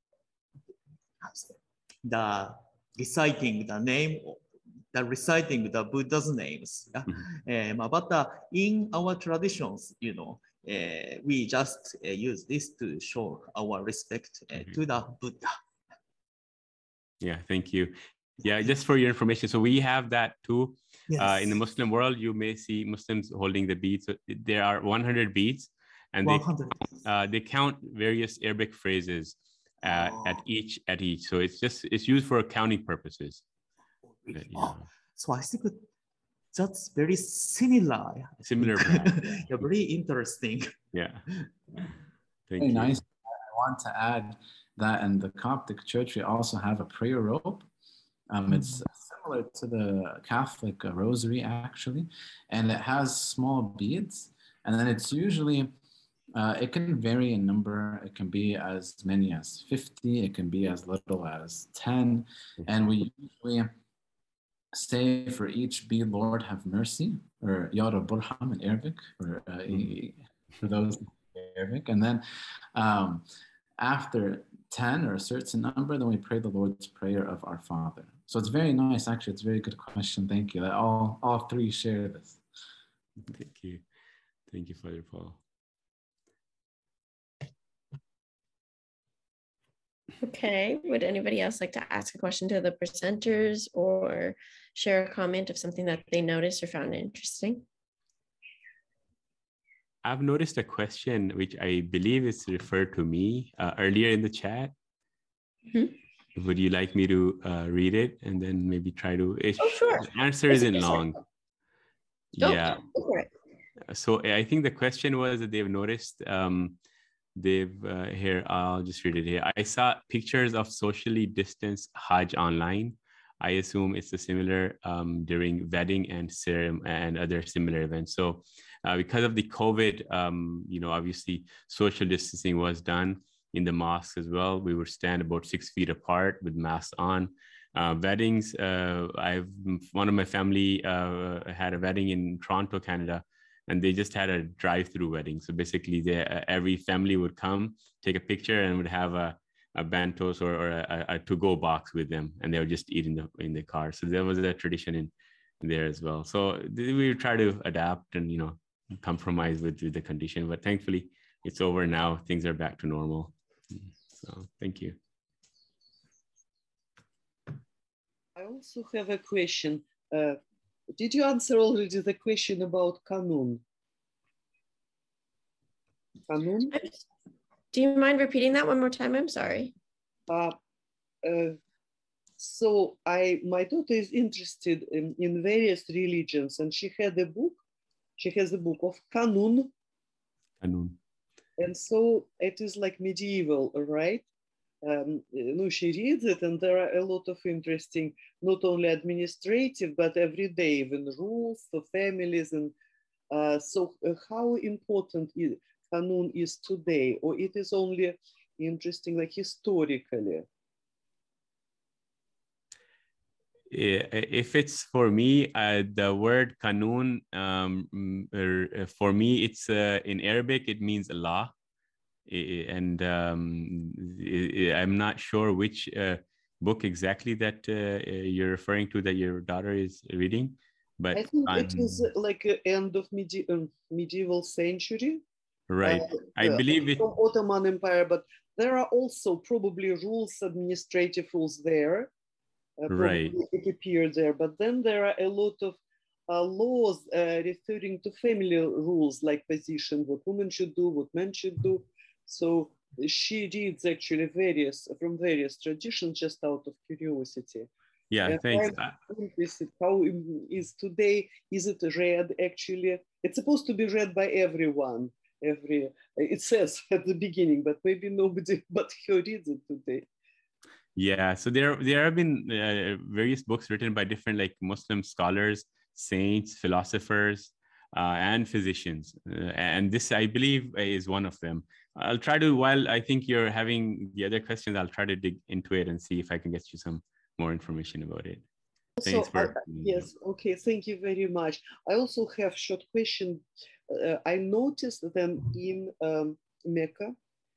the reciting the name, the reciting the Buddha's names. yeah. Um, but uh, in our traditions, you know, uh, we just uh, use this to show our respect uh, to the Buddha. Yeah, thank you. Yeah, just for your information, so we have that too. Uh, in the Muslim world, you may see Muslims holding the beads. So there are 100 beads, and they uh, they count various Arabic phrases uh, at Oh. each at each. So it's just it's used for accounting purposes. Really? Yeah, Oh, so I think that's very similar. Similar yeah, very interesting. Yeah. Thank Very you. nice. I want to add that in the Coptic Church, we also have a prayer rope. Um, it's similar to the Catholic uh, rosary, actually, and it has small beads. And then it's usually, uh, it can vary in number. It can be as many as 50, it can be as little as 10. And we usually say for each bead, Lord, have mercy, or Ya Burham in Arabic, or uh, for those in Arabic. And then um, after 10 or a certain number, then we pray the Lord's Prayer of our Father. So it's very nice, actually. It's a very good question. Thank you. That all, all three share this. Thank you. Thank you, Father Paul. Okay, would anybody else like to ask a question to the presenters or share a comment of something that they noticed or found interesting? I've noticed a question which I believe is referred to me uh, earlier in the chat. Mhm. Would you like me to uh, read it and then maybe try to? It's, Oh, sure. The answer isn't long. Yeah. go it. So I think the question was that they've noticed. Um, they've uh, here. I'll just read it here. I saw pictures of socially distanced Hajj online. I assume it's a similar um, during wedding and serum and other similar events. So uh, because of the COVID, um, you know, obviously social distancing was done in the mosque as well. We would stand about six feet apart with masks on. Uh, weddings, uh, I've one of my family uh, had a wedding in Toronto, Canada, and they just had a drive-through wedding. So basically, they, uh, every family would come, take a picture, and would have a a bentos or, or a, a to-go box with them, and they would just eat in the in the car. So there was a tradition in there as well. So we try to adapt and you know compromise with, with the condition, but thankfully it's over now. Things are back to normal. So thank you. I also have a question. Uh, did you answer already the question about Kanun? Kanun? Do you mind repeating that one more time? I'm sorry. Uh, uh, so I, my daughter is interested in, in various religions and she had a book, she has a book of Kanun. Kanun. And so it is like medieval, right? Um, no, she reads it and there are a lot of interesting, not only administrative, but everyday even rules for families. And uh, so uh, how important is, Kanun is today, or it is only interesting like historically? If it's for me, uh, the word kanun, um, er, uh, for me, it's uh, in Arabic, it means law. And um, I'm not sure which uh, book exactly that uh, you're referring to that your daughter is reading. But I think it is like end of medi um, medieval century. Right. I believe it. Ottoman Empire, but there are also probably rules, administrative rules there uh, right. it appeared there. But then there are a lot of uh, laws uh, referring to family rules, like position, what women should do, what men should do. So she reads actually various from various traditions just out of curiosity. Yeah, thanks. How is today? Is it read actually? It's supposed to be read by everyone. Every it says at the beginning, but maybe nobody but who reads it today. Yeah, so there there have been uh, various books written by different like Muslim scholars, saints, philosophers, uh, and physicians, uh, and this I believe is one of them. I'll try to while I think you're having the other questions, I'll try to dig into it and see if I can get you some more information about it. Thanks so, for uh, yes, okay, thank you very much. I also have short question. Uh, I noticed them in um, Mecca